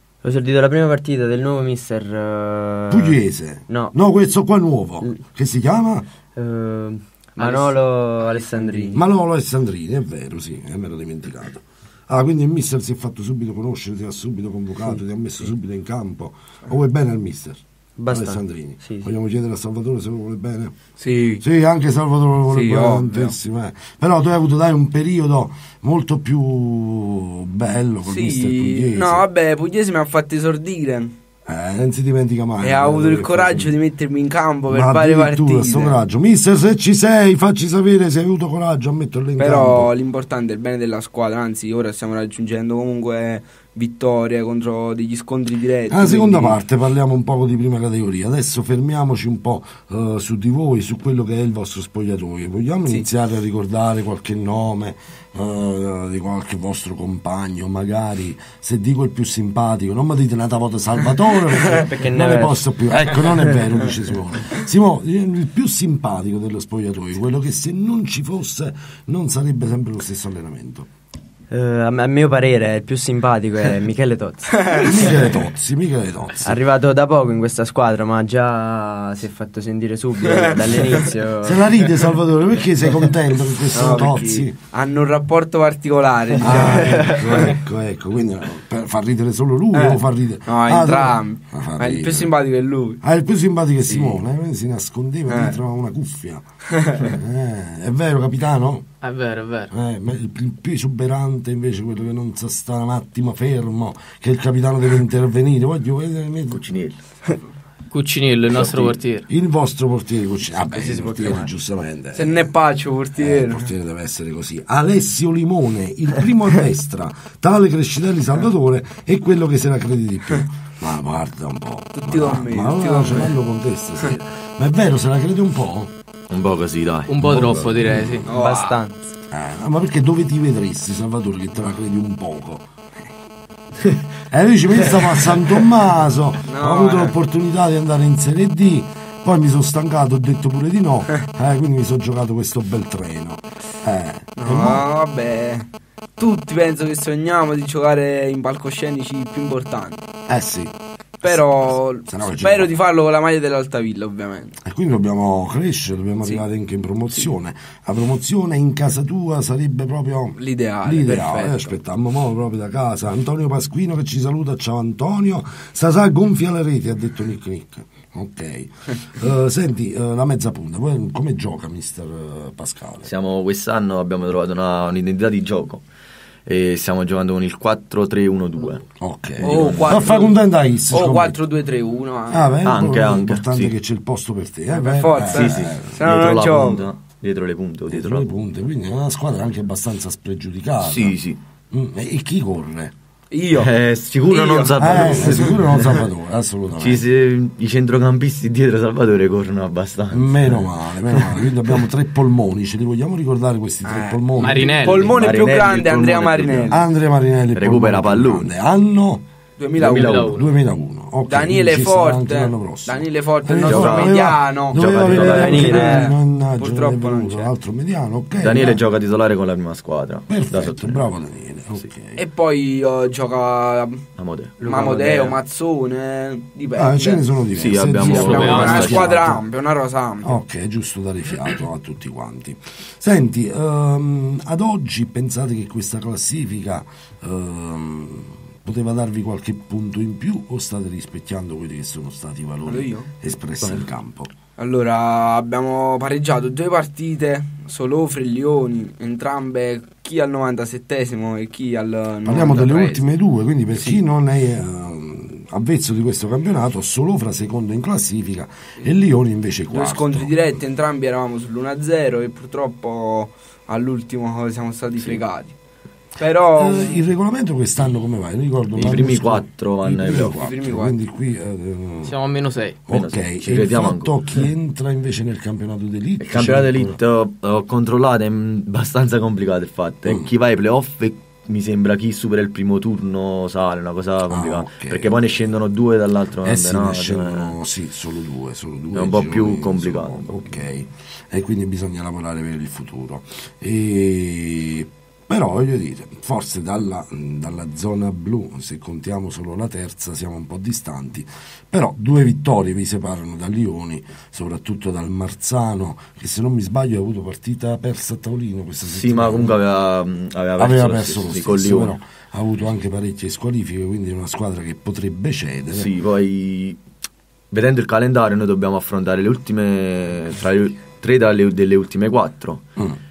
Ho sentito la prima partita del nuovo mister... eh, Pugliese. No. No, questo qua nuovo. Che si chiama? eh, Manolo Alessandrini. Manolo Alessandrini, è vero, sì, eh, me l'ho dimenticato. Ah, quindi il mister si è fatto subito conoscere, ti ha subito convocato, ti ha messo subito in campo. O vuoi bene al mister? Alessandrini. Sì, sì. Vogliamo chiedere a Salvatore se lo vuole bene? Sì. Sì, anche Salvatore lo vuole Sì, bene tantissimo, eh. Però tu hai avuto dai un periodo molto più bello mister Sì, Pugliese. no, vabbè, Pugliese mi ha fatto esordire Eh, non si dimentica mai. e ha avuto il coraggio fa- di mettermi in campo per Ma fare addirittura, partite. sto coraggio. Mister, se ci sei, facci sapere se hai avuto coraggio a metterlo in Però campo. l'importante è il bene della squadra, anzi ora stiamo raggiungendo comunque vittorie contro degli scontri diretti. Alla seconda quindi- parte parliamo un po' di prima categoria. Adesso fermiamoci un po' eh, su di voi, su quello che è il vostro spogliatoio. Vogliamo Sì. iniziare a ricordare qualche nome eh, di qualche vostro compagno, magari se dico il più simpatico, non mi dite una volta Salvatore perché, Perché non ne posso più. Ecco, non è vero, dice Simone. Simone, il più simpatico dello spogliatoio, quello che se non ci fosse non sarebbe sempre lo stesso allenamento. Eh, a, a mio parere il più simpatico è Michele Tozzi. Michele Tozzi, Michele Tozzi. Arrivato da poco in questa squadra, ma già si è fatto sentire subito dall'inizio. Se la ride Salvatore, perché sei contento con questo No, Tozzi? hanno un rapporto particolare. diciamo. Ah, ecco, ecco, ecco, quindi per far ridere solo lui Eh. o far ridere? No, Ah, entrambi. fa- fa Ma il più simpatico è lui. Ah, il più simpatico è Simone, eh, si nascondeva Eh. dietro a una cuffia. Eh, è vero, capitano? È vero, è vero. Eh, ma il, più esuberante invece quello che non sa stare un attimo fermo, che il capitano deve intervenire. Voglio vedere Cucinelli. Cuccinillo, il nostro portiere. il vostro portiere Così il si può portiere giustamente. Se ne è Paccio, Eh, il portiere. portiere deve essere così. Alessio Limone, il primo a destra, tale Crescitelli Salvatore è quello che se la crede di più. Ma guarda un po'. Tutti ma, con me, Ma allora ce l'hanno con te stasera. Ma è vero, se la crede un po'? Un po' così, dai. Un po' troppo, direi, sì. Abbastanza. Eh, ma perché dove ti vedresti, Salvatore, che te la credi un poco? E lui ci pensava a San Tommaso, No, ho avuto eh. l'opportunità di andare in Serie D, poi mi sono stancato, ho detto pure di no, eh, quindi mi sono giocato questo bel treno. Eh, No, mo- vabbè. Tutti penso che sogniamo di giocare in palcoscenici più importanti. eh sì, Però no spero di farlo con la maglia dell'Altavilla, ovviamente. e quindi dobbiamo crescere, dobbiamo Sì. arrivare anche in promozione. La promozione in casa tua sarebbe proprio L'ideale, L'ideale, eh, aspettiamo mo proprio da casa. Antonio Pasquino che ci saluta, ciao Antonio. Sasà gonfia le reti, ha detto Nick Nick. Ok. Eh, senti, eh, la mezza punta, come gioca mister eh, Pascale? Siamo, quest'anno abbiamo trovato una- un'identità di gioco e stiamo giocando con il 4-3-1-2. Ok. O Ma fa contenta Is, O scommetto. 4-2-3-1. Ah, beh, Anche, anche, L'importante sì. è che c'è il posto per te. Eh, per beh, forza. eh, Sì, sì, eh, Se no dietro non la gioco. punta, dietro le punte dietro dietro le punte, quindi è una squadra anche abbastanza spregiudicata. Sì, sì. Mm, e chi corre? Io. Eh, sicuro Io. non Eh, Salvatore. sicuro non Salvatore, assolutamente. Ci si- I centrocampisti dietro Salvatore corrono abbastanza. Meno male, meno male. Quindi abbiamo tre polmoni, ce li vogliamo ricordare questi tre Eh, polmoni? Marinelli. Polmone più Marinelli, grande, il Andrea più Marinelli. Andrea Marinelli Recupera più pallone. grande. Anno 2001. 2001. 2001. Ok, Daniele Forte. Daniele Forte, il Eh, nostro doveva- mediano. Doveva titolare. anche Daniele, mannaggia, purtroppo non c'è. l'altro mediano, ok. Daniele dai. gioca titolare con la prima squadra. Perfetto, bravo Daniele. ok. E poi eh, gioca Amodeo. Luca Mamodeo, Modeo. Mazzone, dipende. Ah, ce ne sono diversi. Sì, abbiamo- Sì, abbiamo una squadra ampia, una rosa ampia. Ok, è giusto dare fiato a tutti quanti. Senti, ehm, ad oggi pensate che questa classifica ehm, poteva darvi qualche punto in più o state rispecchiando quelli che sono stati i valori espressi in campo? Allora, abbiamo pareggiato due partite, Solofre e Lioni, entrambe chi al 97esimo e chi al 93esimo. Parliamo delle ultime due, quindi per chi non è ehm, avvezzo di questo campionato, Solofra secondo in classifica e Lioni invece Due quarto. scontri diretti, entrambi eravamo sull'1-0 e purtroppo all'ultimo siamo stati fregati. Però Eh, il regolamento quest'anno come va? Ricordo I primi quattro vanno i ai primi playoff. primi quindi qui eh, Siamo a meno 6. Meno ok, sei, ci e fatto ancora. chi entra invece nel campionato d'elite? Il campionato C'è elite ho, controllato, è abbastanza complicato il fatto. E Mm. Chi va ai playoff e mi sembra chi supera il primo turno sale, una cosa complicata. ok. Perché poi ne scendono due dall'altro Eh sì, no, ne scendono, sì, solo due, solo due È un po' più complicato. insomma, ok, e quindi bisogna lavorare per il futuro. E Però voglio dire, forse dalla, dalla zona blu, se contiamo solo la terza, siamo un po' distanti, però due vittorie vi separano da Lioni, soprattutto dal Marzano, che se non mi sbaglio ha avuto partita persa a tavolino questa Sì, settimana. ma comunque aveva, aveva perso, aveva lo perso stesso, lo sì, stesso, con Lione. però ha avuto anche parecchie squalifiche, quindi è una squadra che potrebbe cedere. Sì, poi vedendo il calendario noi dobbiamo affrontare le ultime tra le, tre dalle, delle ultime quattro Mm.